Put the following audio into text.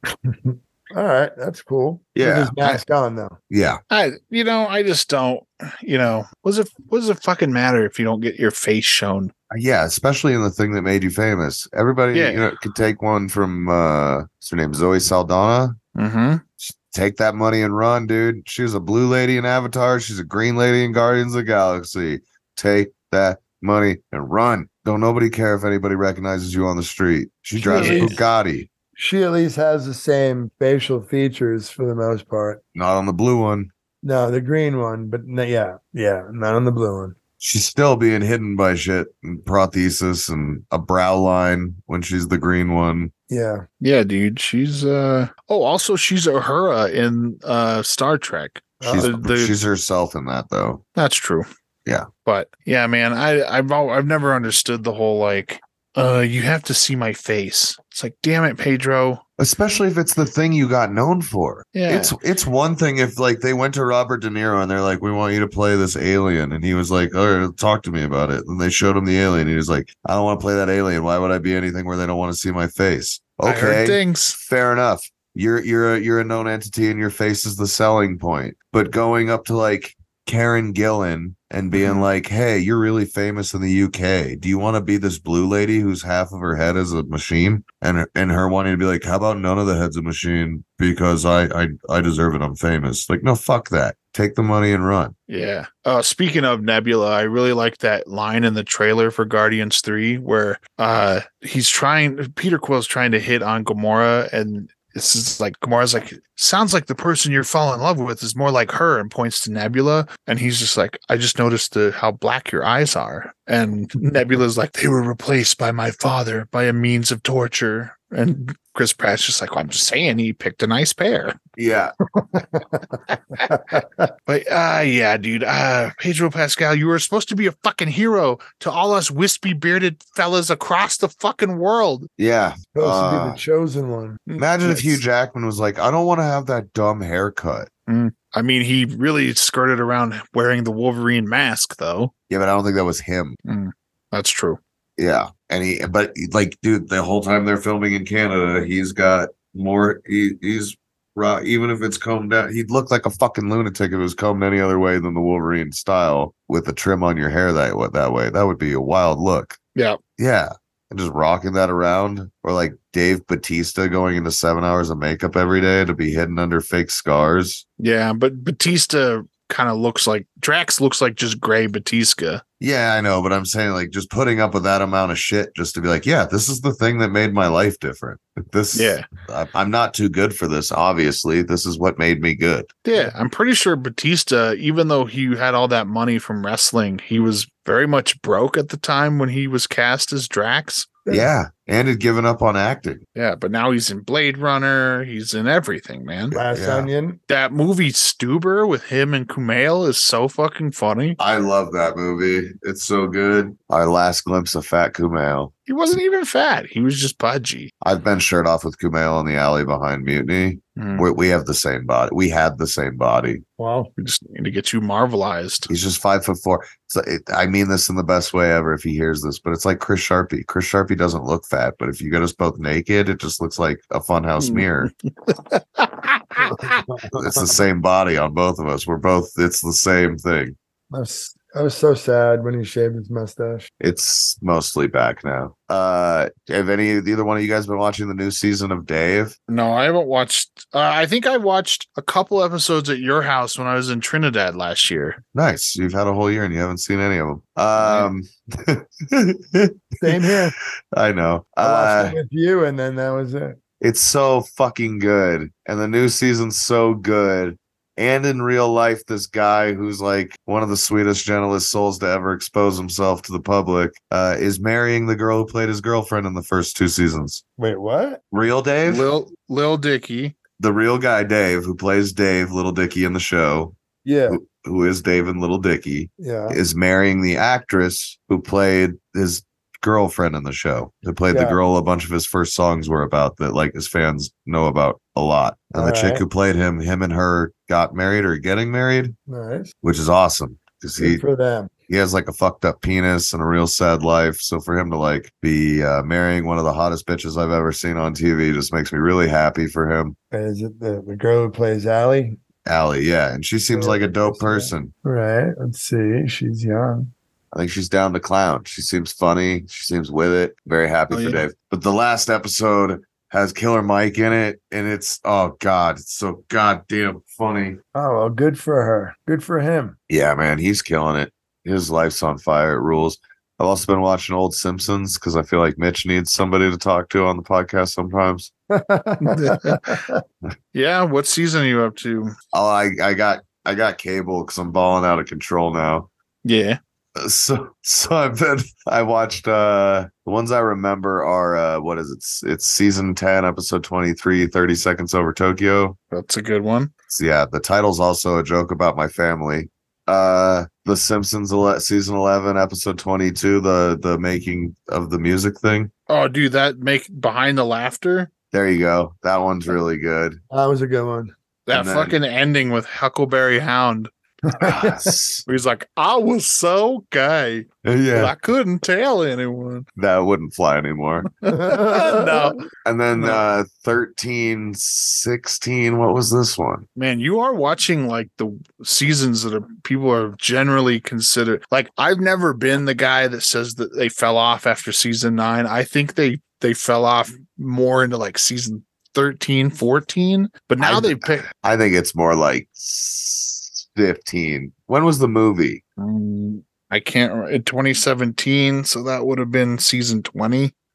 All right, that's cool. With Yeah, his mask on though. Yeah. I, you know, I just don't. You know, what does it what does it fucking matter if you don't get your face shown? Yeah, especially in the thing that made you famous. Everybody Yeah. you know, could take one from uh what's her name? Zoe Saldana. Mm-hmm. Just Take that money and run, dude. She was a blue lady in Avatar. She's a green lady in Guardians of the Galaxy. Take that money and run. Don't nobody care if anybody recognizes you on the street. She drives a Yeah. Bugatti, She at least has the same facial features for the most part. not on the blue one. No, the green one, but no, yeah, yeah, not on the blue one. She's still being hidden by shit and prothesis and a brow line when she's the green one. Yeah, Yeah, dude. She's uh oh, also she's Uhura in uh Star Trek. She's, The- the- she's herself in that though. That's true. Yeah. But yeah, man, I I've al- I've never understood the whole like uh you have to see my face. It's like, damn it, Pedro. Especially if it's the thing you got known for. Yeah. It's it's one thing if like they went to Robert De Niro and they're like, "We want you to play this alien," and he was like, "All right, talk to me about it." And they showed him the alien. And he was like, "I don't want to play that alien. Why would I be anything where they don't want to see my face?" I heard Okay, things. fair enough. You're you're a, you're a known entity, and your face is the selling point. But going up to like Karen Gillan and being like, "Hey, you're really famous in the UK. Do you want to be this blue lady who's half of her head is a machine?" And and her wanting to be like, "How about none of the head's a machine because I I I deserve it. I'm famous." Like, no, fuck that. Take the money and run. Yeah. Uh speaking of Nebula, I really like that line in the trailer for Guardians 3 where uh he's trying Peter Quill's trying to hit on Gamora and this is like Gamora's like sounds like the person you're falling in love with is more like her and points to Nebula and he's just like I just noticed the how black your eyes are and Nebula's like they were replaced by my father by a means of torture and Chris Pratt's just like well, I'm just saying he picked a nice pair. Yeah, But uh yeah, dude. Uh Pedro Pascal, you were supposed to be a fucking hero to all us wispy bearded fellas across the fucking world. yeah. supposed to be Uh, the chosen one. Imagine if Mm, Yes. Hugh Jackman was like, "I don't want to have that dumb haircut." I mean, he really skirted around wearing the Wolverine mask, though. Yeah, but I don't think that was him. That's true. Yeah. And he, but like, dude, the whole time they're filming in Canada, he's got more, he, he's raw, even if it's combed down, he'd look like a fucking lunatic if it was combed any other way than the Wolverine style with the trim on your hair that, wa- that way. That would be a wild look. Yeah. Yeah. and just rocking that around, or like Dave Batista going into seven hours of makeup every day to be hidden under fake scars. Yeah, but Batista kind of looks like Drax looks like just gray Batista. Yeah, I know, but I'm saying like just putting up with that amount of shit just to be like, yeah, this is the thing that made my life different. This, Yeah. I- I'm not too good for this. Obviously, this is what made me good. Yeah, I'm pretty sure Batista, even though he had all that money from wrestling, he was very much broke at the time when he was cast as Drax. Yeah. Yeah, and had given up on acting. Yeah, but now he's in Blade Runner. He's in everything, man. Last Yeah. onion. That movie Stuber with him and Kumail is so fucking funny. I love that movie. It's so good. Our last glimpse of Fat Kumail. He wasn't even fat. He was just pudgy. I've been shirt off with Kumail in the alley behind Mutiny. Mm, We, we have the same body. We had the same body. Wow. we just need to get you marvelized. He's just five foot four. So it, I mean this in the best way ever. If he hears this, but it's like Chris Sharpie. Chris Sharpie doesn't look fat, but if you get us both naked, it just looks like a funhouse Hmm. mirror. It's the same body on both of us. We're both. It's the same thing. I was, I was so sad when he shaved his mustache. It's mostly back now. Uh, have any either one of you guys been watching the new season of Dave? no, I haven't watched. Uh, I think I watched a couple episodes at your house when I was in Trinidad last year. Nice. You've had a whole year and you haven't seen any of them. Um, Same here. I know. I Uh, watched it with you, and then that was it. it's so fucking good. And the new season's so good. And in real life, this guy who's like one of the sweetest, gentlest souls to ever expose himself to the public uh, is marrying the girl who played his girlfriend in the first two seasons. Wait, what? Real Dave? Lil Lil Dicky. the real guy, Dave, who plays Dave, Little Dicky in the show, Yeah, who is Dave and Little Dicky, yeah. is marrying the actress who played his girlfriend in the show. Who played the Yeah. girl a bunch of his first songs were about that like his fans know about a lot. And the chick Alright. who played him, him and her got married or getting married, Nice. which is awesome. Because he, Good for them. he has like a fucked up penis and a real sad life. So for him to like be uh, marrying one of the hottest bitches I've ever seen on TV just makes me really happy for him. Is it the, the girl who plays Allie? Allie, yeah. And she seems Yeah, like a dope yeah. person. Right. Let's see. She's young. I think she's down to clown. She seems funny. She seems with it. Very happy Oh, for yeah. Dave. But the last episode has Killer Mike in it, and it's oh god, it's so goddamn funny. Oh well, good for her. Good for him. Yeah, man, he's killing it. His life's on fire. It rules. I've also been watching old Simpsons because I feel like Mitch needs somebody to talk to on the podcast sometimes. Yeah, what season are you up to? Oh, I, I got I got cable because I'm balling out of control now. Yeah. so so i've been i watched uh the ones i remember are uh what is it it's, it's season 10 episode 23 30 seconds over tokyo That's a good one. It's- yeah the title's also a joke about my family uh the simpsons ele- season 11 episode 22 the the making of the music thing Oh, dude, that make behind the laughter. there you go that one's really good that was a good one. That And then- fucking ending with Huckleberry Hound. Ah, s- Where he's like, I was so gay, but yeah I couldn't tell anyone. Uh, that wouldn't fly anymore no. and then No. uh 13 16 what was this one Man, you are watching like the seasons that are people are generally considered. Like, I've never been the guy that says that they fell off after season nine. I think they they fell off more into like season 13, 14. But now I- they pick I think it's more like s- 15. When was the movie? Um, I can't. re- In 2017, so that would have been season 20.